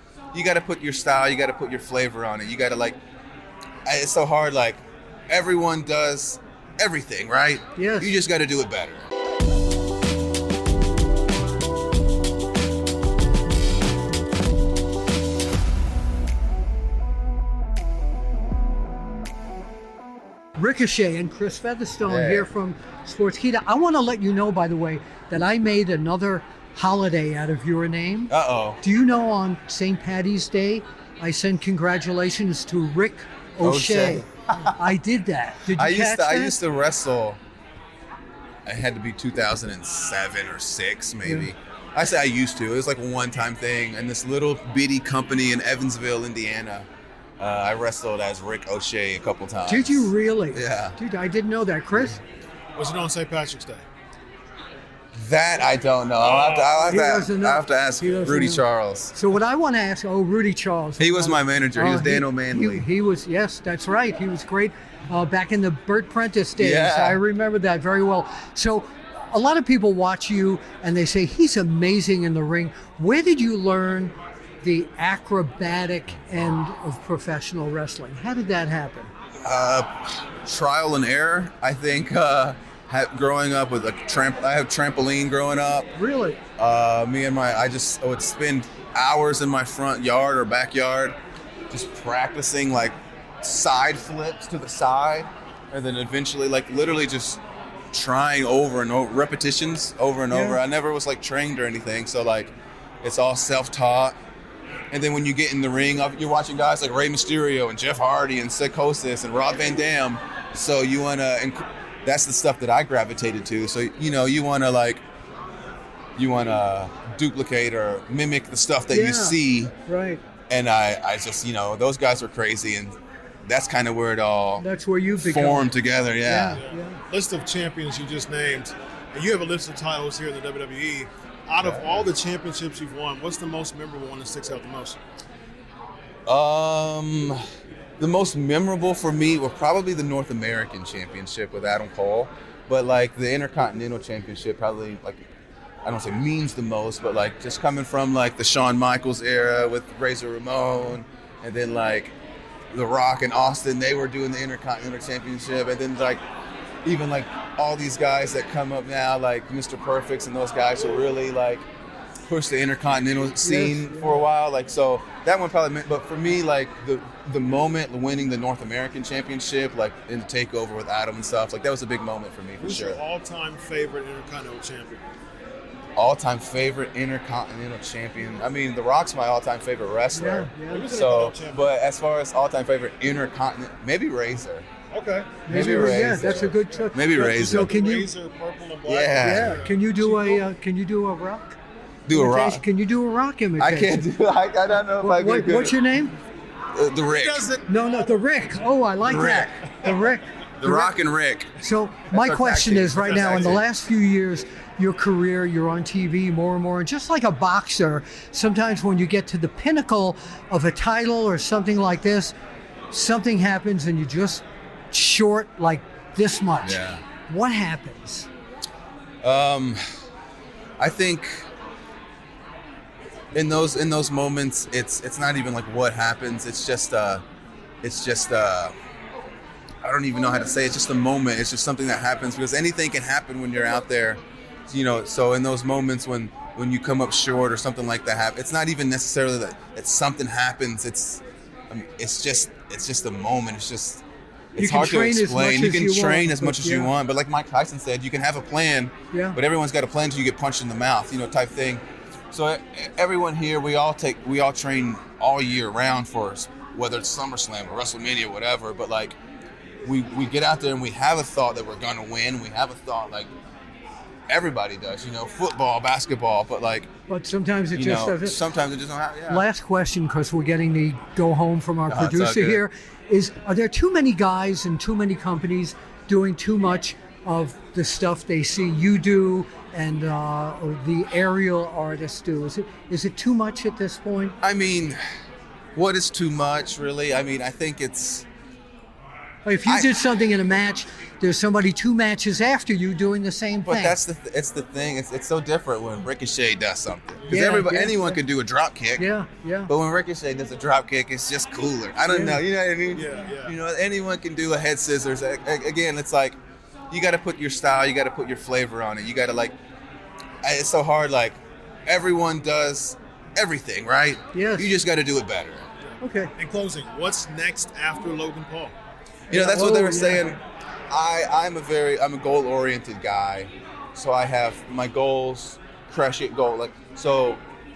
you got to put your style, you got to put your flavor on it. You got to like. I- It's so hard. Like everyone does everything, right? Yes. You just got to do it better. Ricochet and Chris Featherstone Yeah. here from Sports Kita. I want to let you know, by the way, that I made another holiday out of your name. Uh oh. Do you know on St. Patty's Day, I send congratulations to Rick O'Shea. O'Shea. I did that. Did you I catch used to. that? I used to wrestle. It had to be 2007 or six, maybe. Yeah. I say I used to. It was like a one-time thing. And this little bitty company in Evansville, Indiana, uh, I wrestled as Rick O'Shea a couple times. Did you really? Yeah. Dude, I didn't know that, Chris. Was it on St. Patrick's Day? That I don't know. I'll have to, I'll have He to- doesn't know. I'll have to ask He doesn't Rudy know. Charles. So what I want to ask, oh, Rudy Charles. He was my manager. he Oh, was Dan O'Manley. He, he was, yes, that's right. He was great uh, back in the Burt Prentice days. Yeah. I remember that very well. So, a lot of people watch you and they say, he's amazing in the ring. Where did you learn the acrobatic end of professional wrestling? How did that happen? uh, trial and error. I think uh, ha- growing up with a tramp, I have trampoline growing up. Really? Uh, me and my, I just I would spend hours in my front yard or backyard, just practicing like side flips to the side, and then eventually like literally just trying over and over repetitions over and Yeah. over. I never was like trained or anything, so like it's all self-taught. And then when you get in the ring, uh, you're watching guys like Rey Mysterio and Jeff Hardy and Psychosis and Rob Van Dam. So you wanna, and that's the stuff that I gravitated to. So you know, you wanna like, you wanna duplicate or mimic the stuff that Yeah. you see. Right. And I, I just, you know, those guys were crazy, and that's kind of where it all That's where you become. formed together. Yeah. Yeah. yeah. List of champions you just named, and you have a list of titles here in the WWE. Out of all the championships you've won, what's the most memorable one that sticks out the most? Um, the most memorable for me were probably the North American Championship with Adam Cole, but like the Intercontinental Championship probably like I don't say means the most, but like just coming from like the Shawn Michaels era with Razor Ramon, and then like The Rock and Austin, they were doing the Intercontinental Championship, and then like even like all these guys that come up now, like Mr. Perfects and those guys who really like push the intercontinental scene yeah. for a while. Like so that one probably meant but for me like the the moment winning the North American championship, like in the takeover with Adam and stuff, like that was a big moment for me for Who's sure. your all-time favorite Intercontinental champion? All time favorite intercontinental champion. I mean the Rock's my all time favorite wrestler. Yeah, yeah. He was an So Intercontinental champion. but as far as all time favorite intercontinental maybe Razor. okay, Maybe yeah, Razor. that's a good choice. Maybe Razor. So can you? Razor, purple and black. Yeah. Yeah. Can you do a? Uh, can you do a rock? Do a imitation? rock. Can you do a rock imitation? I can't do. I, I don't know if I What, can. what- do what's your name? uh, the Rick? He doesn't. No, no, the Rick. Oh, I like that. The Rick. The Rock and Rick. So my our question tag is, team. right That's our now, in the tag team. last few years, your career, you're on TV more and more, and just like a boxer, sometimes when you get to the pinnacle of a title or something like this, something happens and you just short like this much. Yeah. What happens? Um, I think in those in those moments, it's it's not even like what happens. It's just uh, it's just uh, I don't even know how to say. it. It's just a moment. It's just something that happens because anything can happen when you're out there, you know. So in those moments when when you come up short or something like that happen, it's not even necessarily that it's something happens. It's I mean, it's just it's just a moment. It's just You it's can hard to train as explain. much You as can you train want, as much but as you yeah. want, but like Mike Tyson said, you can have a plan, Yeah. but everyone's got a plan until you get punched in the mouth, you know, type thing. So e- everyone here, we all take, we all train all year round for s- whether it's SummerSlam or WrestleMania, or whatever. But like, we we get out there and we have a thought that we're gonna win. We have a thought like everybody does, you know, football, basketball. But like, But sometimes it you just know, doesn't. sometimes it just don't happen. Yeah. Last question, because we're getting the go home from our No, Uh, Oh, it's all producer good. here, is are there too many guys and too many companies doing too much of the stuff they see you do and uh, the aerial artists do? Is it is it too much at this point? I mean, what is too much, really? I mean, I think it's If you I- did something in a match, there's somebody two matches after you doing the same But thing. that's the th- it's the thing. It's, it's so different when Ricochet does something because Yeah, everybody yeah, anyone yeah. can do a drop kick. yeah, yeah. But when Ricochet does a drop kick, it's just cooler. I don't Yeah. know. You know what I mean? Yeah, yeah. You know, anyone can do a head scissors. A- a- Again, it's like you got to put your style, you got to put your flavor on it. You got to like. I- It's so hard. Like everyone does everything, right? Yes. You just got to do it better. okay. In closing, what's next after Logan Paul? You know, Yeah, that's what they oh, were yeah. saying. I I'm a very I'm a goal oriented guy, so I have my goals, crush it goal. Like so,